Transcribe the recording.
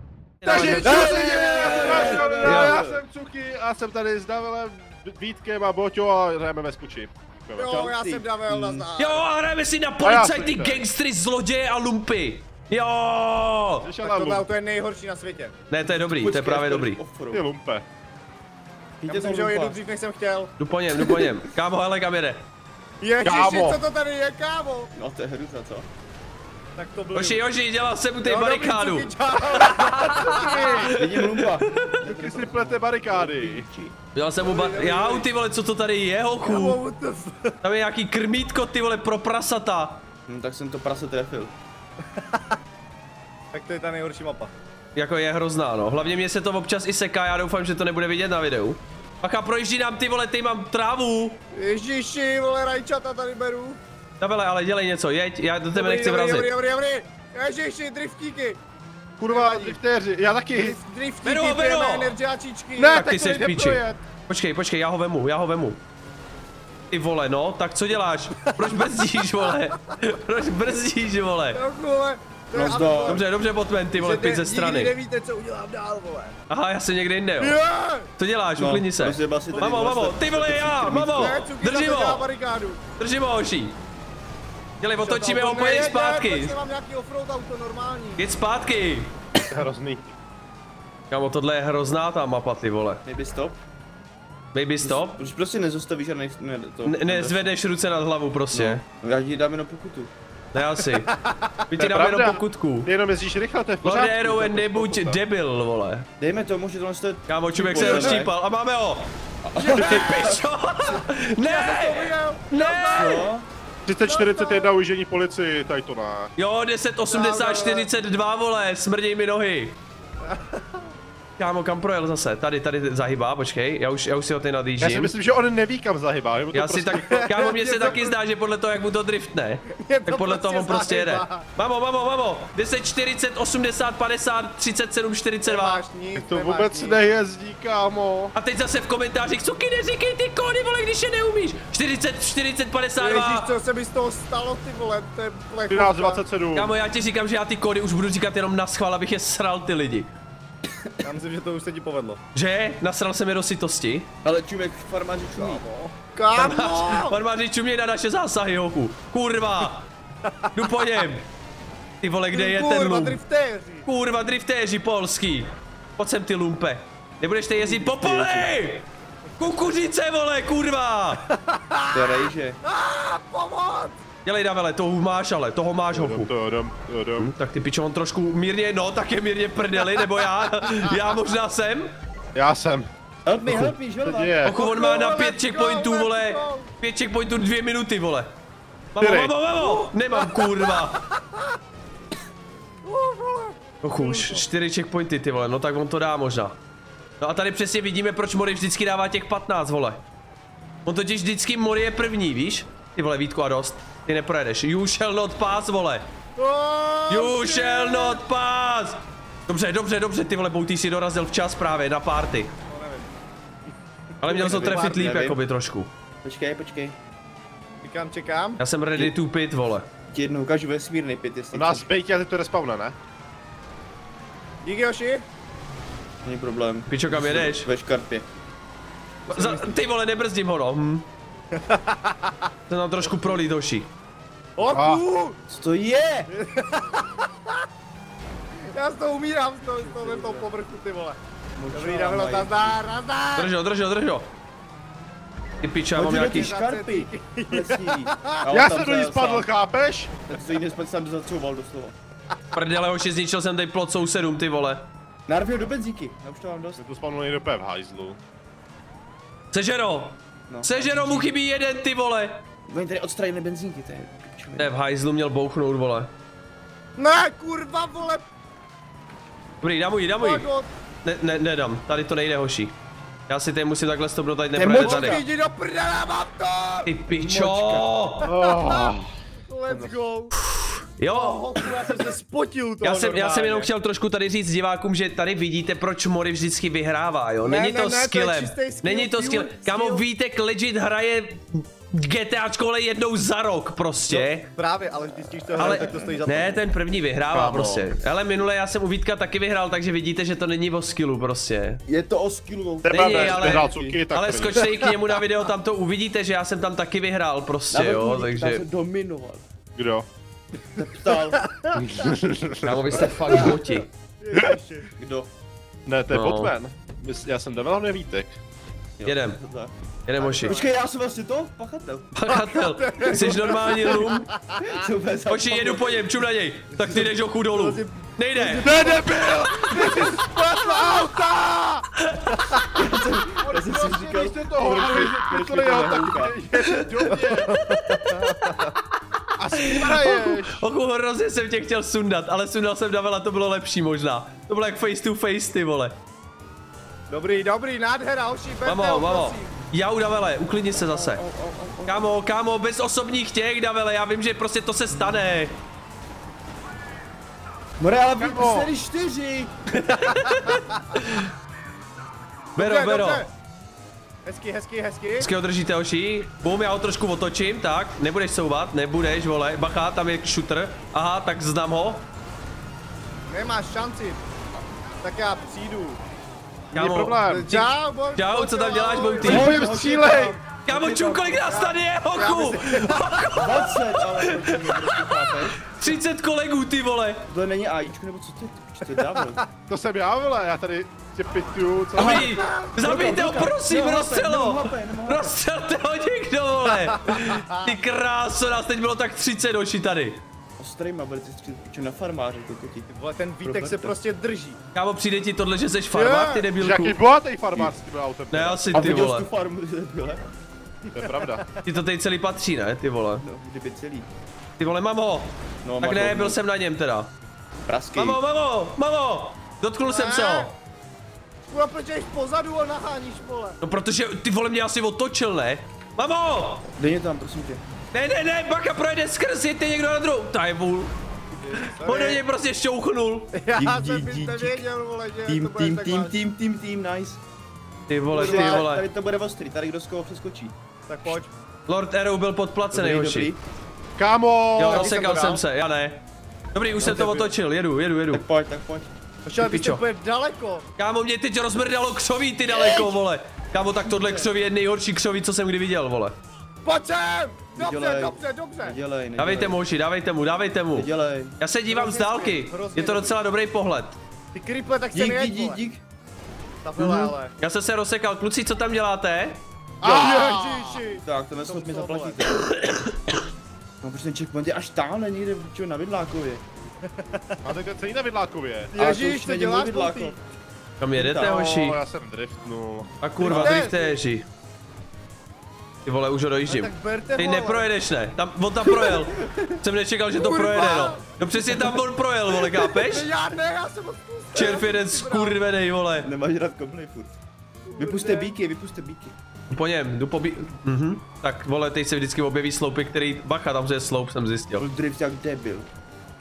Takže Jo. já, jsem Cuky a jsem tady s Davelem, Vítkem a Boťou a hrajeme ve skuči. Jo, já jsem Davel na zdá. Jo, a hrajeme si na policajty, gangstry, zloděje a lumpy. Jo! Tak auto je nejhorší na světě. Ne, to je dobrý, to je právě dobrý. Ty lumpe. Myslím, že ho jedu dřív, než jsem chtěl. Jdu po něm, jdu po něm. Kámo, hele kam jede. Ježiši, Kámo. co to tady je, kámo? No to je hruza, co? Tak to bylo. Hoši, Joži, dělal jsem mu No, tady barikádu. Vidím lumpa. Cuky si plete barikády. Dělal jsem mu bar... Já, ty vole, co to tady je, hochu? Tam je nějaký krmítko, ty vole, pro prasata. Hm, tak jsem to prase trefil. Tak to je ta nejhorší mapa. Jako je hrozná, no. Hlavně mě se to občas i seká, já doufám, že to nebude vidět na videu. Pak a projíždí nám ty vole, ty mám trávu. Ježiši, vole, rajčata tady beru. Tabele, ale dělej něco, jeď, já do tebe nechci dobrý, vrazit. Dobrý, dobrý, dobrý. Ježiši, driftíky. Kurva, driftéři, já taky. Drift, driftíky, Beru ho, beru ho. energiáčičky. Ne, Tak tak ty nejde píči. Počkej, počkej, já ho vemu, já ho vemu. Ty vole, no, tak co děláš? Proč brzdíš, vole? Proč brzdíš, vole? Jo, vole. No. Dobře, dobře, Botman, ty vole, pět ne- ze Nikdy strany. nevíte, co udělám dál, vole. Aha, já jsem někde jinde, jo. Je! Co děláš, No, uklidni se. tady Mamo, vlastně- mamo, ty vole, já, mamo, Ne, držím ho, barikádu. držím ho, hoší. Dělej, otočíme ho, pojď zpátky. Prostě mám nějaký offroad auto normální. Jeď zpátky. Hrozný. Kámo, tohle je hrozná ta mapa, ty vole. Maybe stop. Baby stop. Proč prostě nezastavíš a nej, ne, to, Ne, nezvedneš ruce nad hlavu prostě. No, já ti dám jenom pokutu. Ne asi. My ti dáme jenom pokutku. Jenom jezdíš rychle, to je v pořádku. To je nebuď debil, vole. Dejme tomu, že tohle je... Kámo, čubek se rozštípal a máme ho. Ty pičo. Ne, ne. No, 30, 41 ujíždění policii, tady to na. Jo, 10, 80, 42, vole, smrděj mi nohy. Kámo, kam projel zase? Tady, tady zahybá, počkej, já už, já už si ho tady Já si nadjíždím. myslím, že on neví kam zahybá. Já si prostě- tak, kámo, mně se taky zdá, že podle toho, jak mu to driftne, to tak podle toho on prostě jede. Mamo, mamo, mamo, 10, 40, 80, 50, 37, 42. Nemáš nic, To nemáš vůbec nic. nejezdí, kámo. A teď zase v komentářích, co neříkej ty kódy, vole, když je neumíš. 40, 40, 52. Ježíš, co se mi z toho stalo, ty vole, to je plechovka. 13, 27. Kámo, já ti říkám, že já ty kódy už budu říkat jenom na schvál, abych je sral ty lidi. Já myslím, že to už se ti povedlo. Že? Nasral se mi do sytosti. ale čumek farmáři čumí. Kámo! Farmáři čumě na naše zásahy, hoku. Kurva. Jdu po něm. Ty vole, kde je ten Kurva, lump? driftéři. Kurva, driftéři polský. Pojď sem ty lumpe. Nebudeš tady jezdit po poli! Kukuřice, vole, kurva! To je rejže. Pomoc! Dělej, Davele, toho máš ale, toho máš, hoku. Tadam, tadam. Tak ty pičo, on trošku mírně, no, tak je mírně prdeli, nebo já, já možná jsem. Já jsem. Help me, help me, želva. Oku, on má na pět checkpointů, vole, pět checkpointů dvě minuty, vole. Mamo, mamo, mamo, nemám, kurva. Oku, už čtyři checkpointy, ty vole, no tak on to dá možná. No a tady přesně vidíme, proč Mori vždycky dává těch 15, vole. On totiž vždycky Mori je první, víš? Ty vole, Vítku a dost. Ty neprojedeš. You shall not pass, vole. Oh, You shall not pass! Dobře, dobře, dobře, ty vole, Bouty si dorazil včas právě na party. Ale měl to trefit líp, jakoby trošku. Počkej, počkej. Čekám, čekám. Já jsem ready to pit, vole. Ti jednou ukážu vesmírný pit, jestli U nás chceš. bejtě a teď to respawne, ne? Díky, Joši. Není problém. Pičo, kam jedeš? Ve škarpě. Za, ty vole, nebrzdím ho, no. Hm. To nám trošku prolít, hoši. Oku! Co to je? Já z toho umírám, z toho, z toho, z toho povrchu, ty vole. Dobrý, Davilo, nazdar, nazdar! Drž ho, drž ho, drž ho. Ty pičo, já mám nějaký... škarpy. Já jsem do ní spadl, sám. chápeš? Tak to jiný spadl sám zacouval doslova. Prdele, hoši, zničil jsem tady plot sousedům, ty vole. Narvil do benzíky, já už to mám dost. Jsem to spadl někdo úplně v hajzlu. Sežero! No. Sežero, mu chybí jeden, ty vole. Oni tady odstranili benzínky, to je To je v hajzlu měl bouchnout, vole. Ne, kurva, vole, Dobrý, dám jí, dám fagot. Ne, ne, nedám, tady to nejde, hoši. Já si tady musím takhle stopnout, tady neprojde močka. tady. Jdi do prdele, mám to! Ty pičo! Oh, Let's go. Jo, já jsem se spotil já jsem, já jsem normálně. jenom chtěl trošku tady říct divákům, že tady vidíte, proč Mori vždycky vyhrává, jo? Ne, Není ne, to ne, to skillem. čistý skill, Není to skill. Kámo. Vítek legit hraje GTAčko ale jednou za rok prostě. Právě, ale vždycky, když to Ale hraju, tak to stojí za to. ne, ten první vyhrává Kámo. prostě. Ale minule já jsem u Vítka taky vyhrál, takže vidíte, že to není o skillu prostě. Je to o skillu. Třeba Není, ne, ale- vyhrál cuky, tak Ale první. skočte i k němu na video, tam to uvidíte, že já jsem tam taky vyhrál prostě, jo, takže... Se dominoval. Kdo? Ptal. Kámo, vy jste fakt boti. Kdo? Ne, to je No. Botman. Já jsem Devil, hlavně Vítek. Jo, Jedem. Jedem Oši. Počkej, já jsem vlastně to? Pachatel. Pachatel, jsi normální lum. Oši, jedu po něm, čum na něj. Tak ty jdeš ochu dolů. Nejde. Ne, debil! Ty jsi spadl auta! Já jsem si říkal, jste to hovorili, že to nejel, tak jede do mě. A s kým hraješ? Ochu, hrozně jsem tě chtěl sundat, ale sundal jsem Davela, to bylo lepší možná. To bylo jak face to face, ty vole. Dobrý, dobrý, nádhera, hoši, Mamo, mamo. prosím. Já Davele, uklidni se zase. Kámo, kámo, bez osobních těch, Davele, já vím, že prostě to se stane. More, ale vy Kamo. jste čtyři. Bero, Dobře, bero. dobře. Hezky, hezky, hezky. Hezky ho držíte, oši. Bum, já ho trošku otočím, tak. Nebudeš souvat, nebudeš, vole. Bacha, tam je shooter. Aha, tak znám ho. Nemáš šanci. Tak já přijdu. Kámo, problém. Čau, bo, Čau, co tam děláš, Bouty? Pojď, střílej! kámo, čum, kolik nás tady je, hoku? 20, ale to není prostě chápeš. 30 kolegů, ty vole. To není AIčko, nebo co? Co to jsem já, vole, já tady tě pituju, co? Dobrý, zabijte ho, prosím, rozstřel nemohl ho. někdo, vole. Ty kráso, nás teď bylo tak 30 oči tady. Ostrýma, budete střílet piču na farmáře, kokoti. Vole, ten Vítek se prostě drží. Kámo, přijde ti tohle, že jsi farmák, ty debilku? Jaký bohatý farmář s tím autem. Ne, asi A ty jsi vole. tu farmu, kde byla? To je pravda. Ti to tady celý patří, ne, ty vole. No, kdyby celý. Ty vole, mám ho. No, Tak ne, byl jsem na něm teda. Prasky. Mamo, mamo, mamo! Dotknul jsem se ho. Kurva, proč jdeš pozadu a naháníš, vole? No protože ty vole mě asi otočil, ne? Mamo! Dej mě tam, prosím tě. Ne, ne, ne, baka projede skrz, jeďte někdo na druhou. Tajvul. On do něj prostě šťouchnul. Já jsem nevěděl, vole, že Tým, to bude tým, tým, tým, tým, tým, nice. Ty vole, ty Kurva, Tady vole. to bude ostrý, tady kdo z koho přeskočí. Tak pojď. Lord Arrow byl podplacený, hoši. Kámo! Jo, rozsekal jsem to se, já ne. Dobrý, už jsem to otočil, jedu, jedu, jedu. Tak pojď, tak pojď. Počkej, vy jste daleko. Kámo, mě teď rozmrdalo křoví ty daleko, vole. Kámo, tak tohle křoví je nejhorší křoví, co jsem kdy viděl, vole. Pojď sem! Dobře, Nedělej. dobře, dobře. Nedělej, nedělej. Dávejte mu, hoši, dávejte mu, dávejte mu. Nedělej. Já se dívám z dálky, hrozně je to docela dobrý pohled. Ty kriple, tak se Dík, dík, nejeď, dík, vole. dík. Ta vole, ale. Já jsem se rozsekal, kluci, co tam děláte? Ježiši. Tak, tenhle slot mi zaplatíte. No, protože ten checkpoint je až tamhle někde, čo, na Vidlákově. A tak to je celý na Vidlákově. To Ježíš, to děláš Vidlákov. Kam jedete, hoši? No, já jsem driftnul. A kurva, ne, driftéři. Ty vole, už ho dojíždím. Tak berte, Ty vole. neprojedeš, ne? Tam, on tam projel. Jsem nečekal, že to Kurva! projede, no. No přesně tam on projel, vole, kápeš? Já ne, já jsem odpustil. Červ jeden skurvenej, vole. Nemáš rád komplej furt. Vypuste bíky, vypuste bíky. Po něm, jdu po bí... Mhm. Tak vole, teď se vždycky objeví sloupy, který... Bacha, tam je sloup, jsem zjistil. Byl drift jak debil.